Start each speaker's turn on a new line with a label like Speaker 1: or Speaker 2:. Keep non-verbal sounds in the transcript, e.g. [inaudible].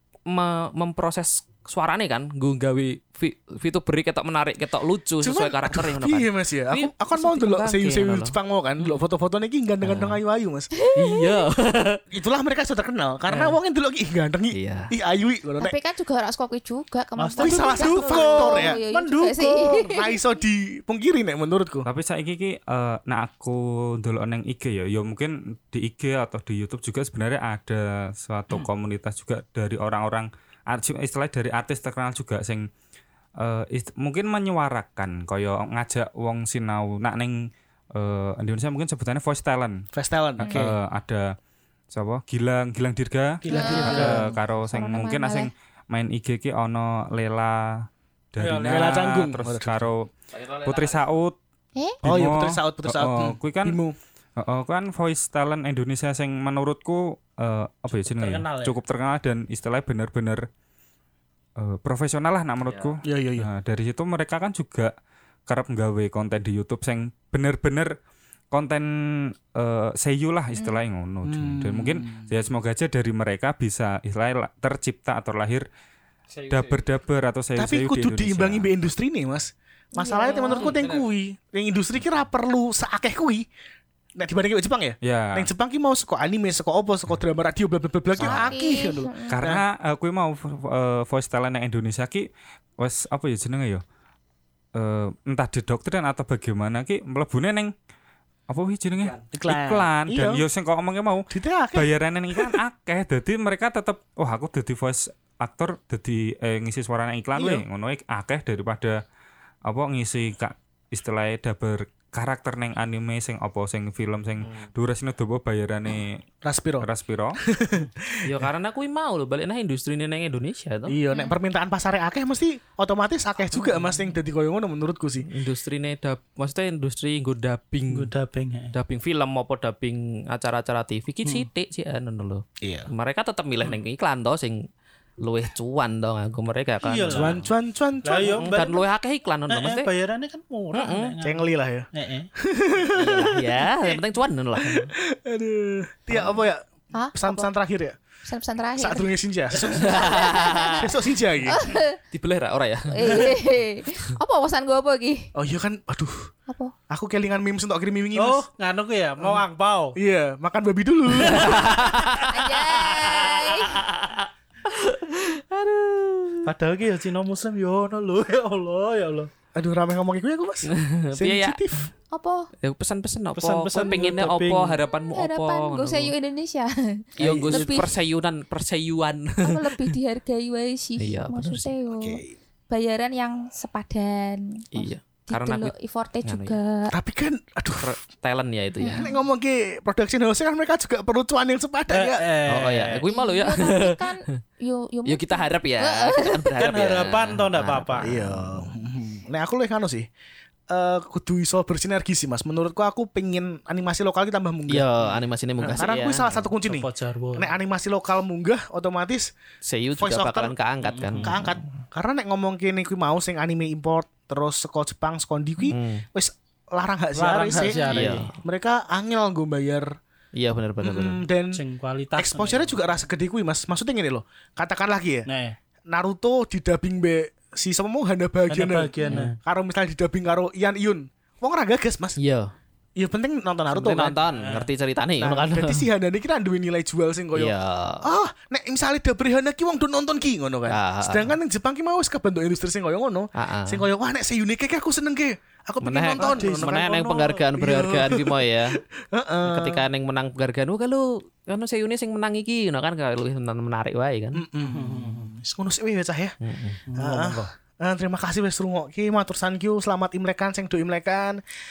Speaker 1: me- memproses suarane kan, gue gawe vi- VTuber ketok menarik, ketok lucu sesuai karakter yang
Speaker 2: aduh, Iya Mas ya. Aku
Speaker 1: Iya,
Speaker 2: aku kan mau
Speaker 1: seperti
Speaker 2: ndelok
Speaker 1: kembang
Speaker 2: Seiyu Seiyu
Speaker 1: kayak ngono. Ah.
Speaker 2: Jepang mau kan, ndelok foto-fotone iki ganteng-ganteng ayu-ayu Mas.
Speaker 1: Iya.
Speaker 2: Itulah mereka sudah terkenal karena wong ndelok iki ganteng iki.
Speaker 1: Iya.
Speaker 2: Ih ayu iki ngono nek
Speaker 3: Tapi kan juga ora skoki juga kemampuan.
Speaker 2: Tapi salah satu faktor
Speaker 3: Iya,
Speaker 2: ya. Mendukung. Ra iso dipungkiri nek menurutku.
Speaker 4: Tapi saiki iki eh, nah aku ndelok neng IG ya, ya mungkin di IG atau di YouTube juga sebenarnya ada suatu komunitas juga dari orang-orang ar- istilah dari artis terkenal juga sing eh, ist- mungkin menyuarakan koyo ngajak wong sinau nak neng eh, Indonesia mungkin sebutannya voice talent.
Speaker 2: Fast talent.
Speaker 4: Eh, ada siapa? Gilang, Gilang Dirga.
Speaker 5: Gila gila.
Speaker 4: Ada karo sing
Speaker 3: Corona
Speaker 4: mungkin
Speaker 3: mana
Speaker 4: asing main IG ki ono Lela
Speaker 5: Iya,
Speaker 4: Darina
Speaker 2: Lela Canggung.
Speaker 4: terus karo Putri Saud
Speaker 3: Eh?
Speaker 2: Oh iya
Speaker 4: Bimo.
Speaker 2: Putri Saud, Putri Saud.
Speaker 4: Oh, oh,
Speaker 2: Hmm.
Speaker 4: kui kan
Speaker 2: Bimo.
Speaker 4: oh, kui kan voice talent Indonesia sing menurutku eh, apa ya jenenge ya?
Speaker 5: terkenal ya.
Speaker 4: cukup terkenal dan istilahnya bener-bener eh, profesional lah nak menurutku.
Speaker 2: Iya iya iya.
Speaker 4: Nah, dari situ mereka kan juga kerap nggawe konten di YouTube sing bener-bener konten eh seiyu lah istilahnya ngono.
Speaker 2: Hmm.
Speaker 4: Dan mungkin ya semoga aja dari mereka bisa istilahnya la- tercipta atau lahir daber-daber atau seiyu
Speaker 2: Tapi kudu diimbangi be industri nih, Mas. Masalahnya
Speaker 3: Iya.
Speaker 2: menurutku teng kuwi, yang industri kira perlu seakeh kuwi. Nek dibanding Jepang ya?
Speaker 4: Ya.
Speaker 2: Neng Jepang ki mau saka anime, saka opo, saka drama radio bla bla bla bla ki akeh ngono.
Speaker 4: karena aku mau eh, voice talent yang Indonesia ki wes apa ya jenenge ya Eh, entah di dokteran atau bagaimana ki mlebune neng apa wih jenenge
Speaker 2: Iklan.
Speaker 4: dan
Speaker 2: Iya.
Speaker 4: yo sing kok ngomongnya mau
Speaker 2: Dite akeh.
Speaker 4: bayaran yang iklan akeh jadi mereka tetap wah aku jadi voice aktor jadi eh, ngisi suara nang iklan
Speaker 2: Iya.
Speaker 4: weh ngono iki akeh daripada apa ngisi kak istilahnya daber karakter neng anime sing apa sing film sing durasinya dobo bayarane
Speaker 2: Raspiro.
Speaker 4: raspiro
Speaker 1: Yo Ya, karena kuwi mau lho balik nah industri ini nang Indonesia to.
Speaker 2: Iya, nek permintaan pasarnya akeh mesti otomatis akeh juga Mas yang dadi koyo ngono menurutku sih.
Speaker 1: Industri ini dab, maksudnya industri nggo
Speaker 5: Gue
Speaker 1: dubbing,
Speaker 5: dubbing ya.
Speaker 1: dubbing film maupun dubbing acara-acara TV
Speaker 5: Hmm.
Speaker 1: ki sithik sih anu lho.
Speaker 2: Iya.
Speaker 1: Mereka tetap milih nang iklan to sing luwih cuan to nganggo mereka kan.
Speaker 5: Iya,
Speaker 2: Cuan cuan cuan
Speaker 5: Lah
Speaker 2: cuan.
Speaker 5: yo
Speaker 1: Dan luwih akeh iklan ngono mesti.
Speaker 5: eh, bayarannya kan murah.
Speaker 1: Nah.
Speaker 5: Nek- Eh,
Speaker 2: Cengli lah ya.
Speaker 5: nek- nek.
Speaker 1: ya yang penting cuan lah
Speaker 2: Aduh. Tia apa ya?
Speaker 3: Hah?
Speaker 2: Pesan-pesan terakhir ya?
Speaker 3: Pesan-pesan terakhir.
Speaker 2: Saat durungnya
Speaker 1: [laughs]
Speaker 2: Sinja. Besok besok Sinja iki.
Speaker 1: Oh. dibeleh ra ora ya
Speaker 3: Eh, [laughs] apa wawasan gue apa iki?
Speaker 2: Oh iya kan, aduh.
Speaker 3: Apa?
Speaker 2: Aku kelingan memes untuk kirim mimpi
Speaker 5: Oh,
Speaker 2: mas.
Speaker 5: nganu ku ya, mau angpau.
Speaker 2: Iya, makan babi
Speaker 1: [laughs]
Speaker 2: dulu.
Speaker 3: Anjay.
Speaker 5: Padahal ki ya Cina muslim yo ono lho. [laughs] Ya Allah, ya Allah.
Speaker 2: aduh, ramai ngomong iku ya aku mas.
Speaker 1: Iya, ya.
Speaker 2: Sensitif.
Speaker 3: apa?
Speaker 1: Ya, pesan-pesan apa
Speaker 5: Pesan-pesan
Speaker 1: Kowe pengennya
Speaker 5: untuk
Speaker 1: apa
Speaker 5: dubbing.
Speaker 1: harapanmu apa
Speaker 3: Harapan gue sayu Indonesia.
Speaker 1: ya gue
Speaker 3: Lebih-
Speaker 1: perseyunan perseyuan
Speaker 3: apa lebih dihargai wae sih.
Speaker 1: Iya, bener
Speaker 3: maksudnya yo. Bayaran yang sepadan.
Speaker 1: [laughs] iya karena
Speaker 3: Karena
Speaker 1: aku
Speaker 3: effortnya
Speaker 1: nganu ya.
Speaker 3: juga.
Speaker 2: Tapi kan, aduh.
Speaker 1: talent ya itu ya
Speaker 2: Nek ngomong ke production house kan mereka juga perlu cuan yang sepadan ya.
Speaker 5: Eh,
Speaker 1: oh, oh ya gue malu ya
Speaker 3: tapi
Speaker 1: [laughs]
Speaker 3: kan yo yo
Speaker 1: Yuk kita harap ya kita kan berharap
Speaker 5: Kan harapan
Speaker 1: ya.
Speaker 5: toh enggak apa-apa.
Speaker 2: Hmm. Iya. Nah aku lebih kano sih. eh, kudu iso bersinergi sih Mas. Menurutku aku pengen animasi lokal kita tambah munggah.
Speaker 1: Iya, animasinya munggah sih
Speaker 2: Nah, Karena
Speaker 1: ya.
Speaker 2: aku salah satu kunci nih.
Speaker 5: Apa Jarwo?
Speaker 2: Nek animasi lokal munggah otomatis
Speaker 1: Seiyu
Speaker 2: voice
Speaker 1: juga
Speaker 2: actor.
Speaker 1: bakalan keangkat kan.
Speaker 2: keangkat. Karena nek ngomong kene kuwi mau sing anime import terus seko Jepang seko ndi kuwi
Speaker 1: Hmm.
Speaker 2: wis larang hak siaran
Speaker 5: Larang
Speaker 2: sih.
Speaker 5: hak siaran.
Speaker 1: Iya.
Speaker 2: Mereka angel gue bayar.
Speaker 1: Iya benar benar benar.
Speaker 2: Mm, dan
Speaker 5: Sing kualitas.
Speaker 2: exposure-nya juga rasa gede kuwi Mas. Maksudnya gini loh. Katakan lagi ya.
Speaker 5: Nah,
Speaker 2: Naruto didubbing be si sama mau Hana Bagiana.
Speaker 5: bagian.
Speaker 2: Karo misalnya didubbing karo Ian Iyun. Wong ora gagas, Mas.
Speaker 1: Iya.
Speaker 2: Ya penting nonton Naruto kan.
Speaker 1: Penting nonton, ngerti ceritane
Speaker 2: Nah,
Speaker 1: ngono kan.
Speaker 2: berarti si Hana ini kan duwe nilai jual sing koyo
Speaker 1: Iya.
Speaker 2: Ah, nek misalnya dubber Hana ki wong do nonton ki ngono kan.
Speaker 1: Ah, ah,
Speaker 2: Sedangkan yang Jepang ki mau wis kebentuk industri sing koyo ngono.
Speaker 1: Ah, ah.
Speaker 2: Sing koyo wah nek seunique ki aku seneng ki. Aku pengen
Speaker 1: Meneh
Speaker 2: nonton. ngono kan.
Speaker 1: meneh neng
Speaker 2: Kono.
Speaker 1: penghargaan
Speaker 2: Iya.
Speaker 1: penghargaan ki mau
Speaker 2: [laughs]
Speaker 1: ya.
Speaker 2: Heeh.
Speaker 1: Ketika neng menang penghargaan, wah kalau kan Seiyune sing menang iki ngono kan kalau lebih men- menarik
Speaker 2: Hmm.
Speaker 1: wae kan.
Speaker 2: Mm-mm. Wis ngono sih weh, cah ya. Ah, ah, terima kasih wis rungokke matur sankiu selamat imlekan sing do imlekan.